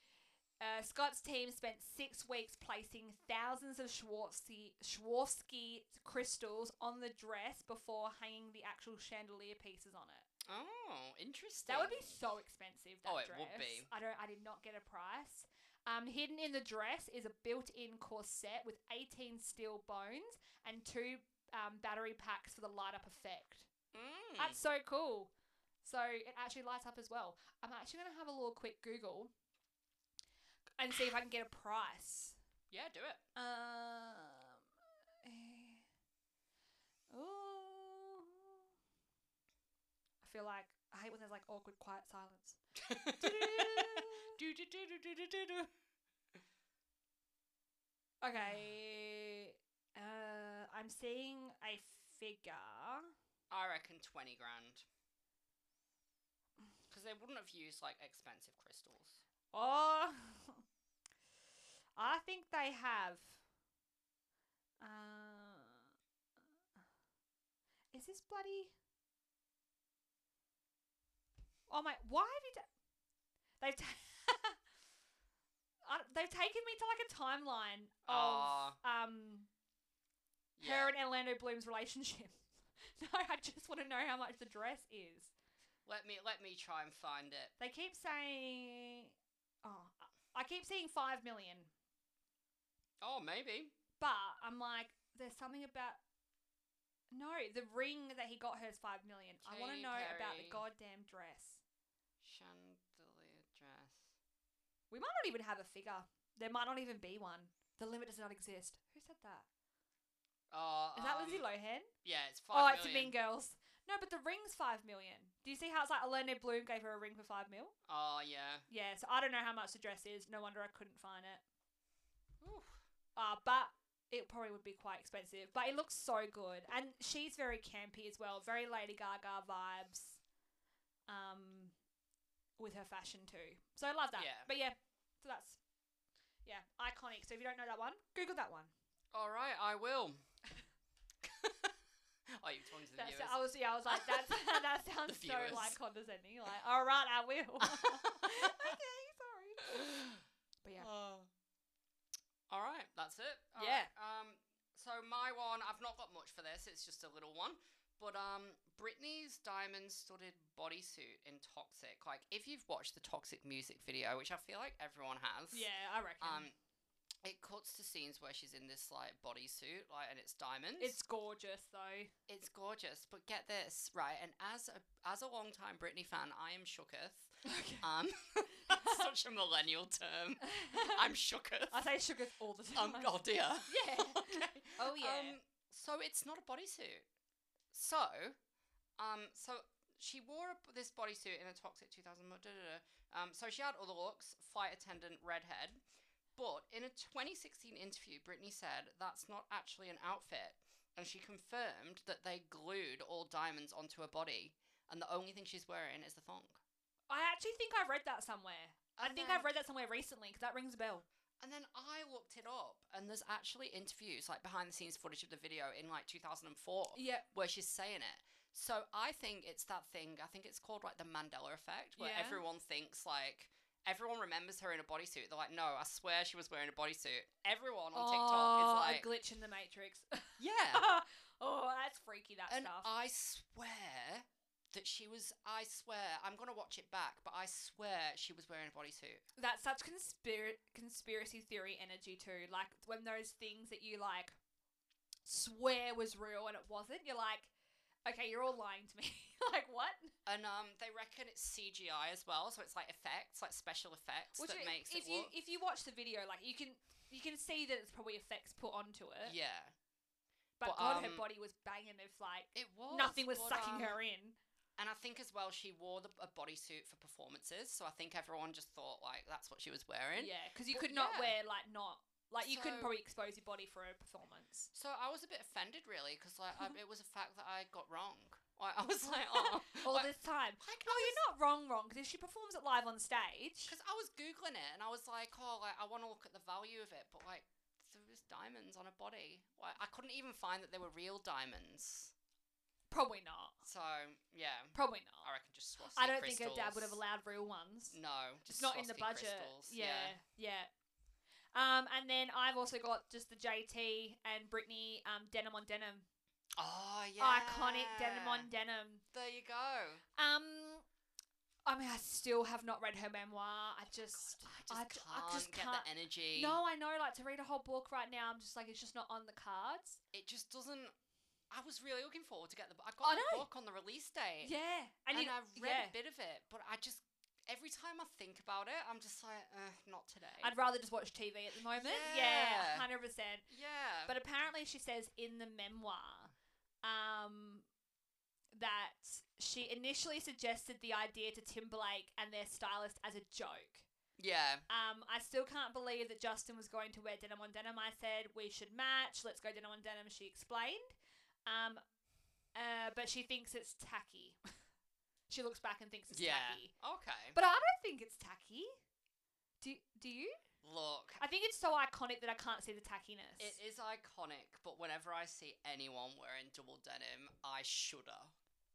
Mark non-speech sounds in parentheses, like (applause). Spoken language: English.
uh, Scott's team spent six weeks placing thousands of Swarovski, Swarovski crystals on the dress before hanging the actual chandelier pieces on it. Oh, interesting. That would be so expensive. That Oh, it dress. would be. I don't. I did not get a price. Um, hidden in the dress is a built-in corset with 18 steel bones and two um, battery packs for the light up effect. Mm. That's so cool. So it actually lights up as well. I'm actually gonna have a little quick Google and see if I can get a price. yeah, do (laughs) it. Um. eh, Ooh. I feel like I hate when there's like awkward, quiet silence. do do do do do do do do. okay. Uh, I'm seeing a figure. I reckon twenty grand. Because they wouldn't have used like expensive crystals. Oh, (laughs) I think they have. Uh, is this bloody? Oh my! Why have you? Ta- they've ta- (laughs) I don't- they've taken me to like a timeline of um her and Orlando Bloom's relationship. (laughs) no, I just want to know how much the dress is. Let me let me try and find it. They keep saying, oh, I keep seeing five million, Oh, maybe. but I'm like, there's something about. No, the ring that he got her is five million. I want to Katy know about the Perry. goddamn dress. Chandelier dress. We might not even have a figure. There might not even be one. The limit does not exist. Who said that? Oh, Is that um, Lindsay Lohan? Yeah, it's Oh, five it's million. the Mean Girls. No, but the ring's five million. Do you see how it's like Orlando Bloom gave her a ring for five mil? Oh yeah. Yeah, so I don't know how much the dress is. No wonder I couldn't find it. Oof. Uh, but it probably would be quite expensive. But it looks so good. And she's very campy as well. Very Lady Gaga vibes. Um with her fashion too. So I love that. Yeah. But yeah, so that's yeah, iconic. So if you don't know that one, Google that one. All right, I will. (laughs) oh, you've talking to the That's, viewers. I was yeah, I was like, (laughs) that's, (laughs) that sounds The so viewers. like condescending. Like, all right, I (laughs) will. (laughs) okay, sorry. But yeah. Oh. all right, that's it. All Yeah. right, Um. So my one, I've not got much for this. It's just a little one. But um, Britney's diamond-studded bodysuit in Toxic. Like, if you've watched the Toxic music video, which I feel like everyone has. Yeah, I reckon. Um, it cuts to scenes where she's in this like bodysuit, like, and it's diamonds. it's gorgeous though. It's gorgeous, but get this right. And as a as a long time Britney fan, I am shooketh. (laughs) Okay. Um, (laughs) such a millennial term. I'm shooketh. (laughs) I say sugars all the (laughs) time. um, oh dear. Yeah. okay. oh Um, so it's not a bodysuit. So, um, so she wore a, this bodysuit in a toxic 2000. mo- Da, da, da. Um, so she had all the looks, flight attendant, redhead. But in a 2016 interview, Britney said that's not actually an outfit. and she confirmed that they glued all diamonds onto her body, and the only thing she's wearing is the thong. I actually think I read that somewhere. I think I've read that somewhere recently because that rings a bell. And then I looked it up, and there's actually interviews, like behind the scenes footage of the video in like 2004, Yeah. where she's saying it. So I think it's that thing. I think it's called like the Mandela effect, where Yeah. everyone thinks like everyone remembers her in a bodysuit. They're like, no, I swear she was wearing a bodysuit. Everyone on TikTok is Oh, a like, glitch in the matrix. (laughs) yeah. oh, that's freaky. That And stuff. I swear that she was. I swear. I'm gonna watch it back, but I swear she was wearing a bodysuit. that's such conspira- conspiracy theory energy too. Like when those things that you like swear was real and it wasn't, you're like, okay, you're all lying to me. (laughs) like what? And um, they reckon it's CGI as well, so it's like effects, like special effects Which that i- makes if it you look. if you watch the video, like you can you can see that it's probably effects put onto it. yeah, But, but, God, her um, body was banging. If like it was. nothing was but, sucking um, her in. And I think as well, she wore the, a bodysuit for performances, so I think everyone just thought like that's what she was wearing. Yeah, because you Well, could not yeah. wear like not like you couldn't So- probably expose your body for a (gasps) performance. So I was a bit offended, really, because like (laughs) I, it was a fact that I got wrong. Like, I was like, oh, All like, this time. why can Oh, I just- you're not wrong, wrong. Because if she performs it live on stage, Because I was googling it and I was like, oh, like, I want to look at the value of it, but like there was diamonds on her body. Like, I couldn't even find that they were real diamonds. probably not. So yeah, Probably I not. reckon just swastika I don't think her dad would have crystals. allowed real ones. No, It's just not in the budget. swastika crystals, Yeah, yeah. Um, and then I've also got just the JT and Britney um, denim on denim, Oh yeah. iconic denim on denim. There you go. Um, I mean, I still have not read her memoir. I just, I I d- just can't I just get can't- the energy. no, I know. Like to read a whole book right now, I'm just like, it's just not on the cards. it just doesn't. I was really looking forward to get the. I I got the know. book on the release date. Yeah, and, you- I read yeah. a bit of it, but I just every time I think about it, I'm just like, uh, not today. I'd rather just watch TV at the moment. Yeah. Yeah, hundred percent. yeah, But apparently, she says in the memoir um, that she initially suggested the idea to Timberlake and their stylist as a joke. yeah, Um, I still can't believe that Justin was going to wear denim on denim. I said, we should match. Let's go denim on denim, she explained. Um, uh, but she thinks it's tacky. (laughs) she looks back and thinks it's yeah. tacky. Okay. But I don't think it's tacky. Do, do you? Look, I think it's so iconic that I can't see the tackiness. it is iconic, but whenever I see anyone wearing double denim, I (laughs) shudder.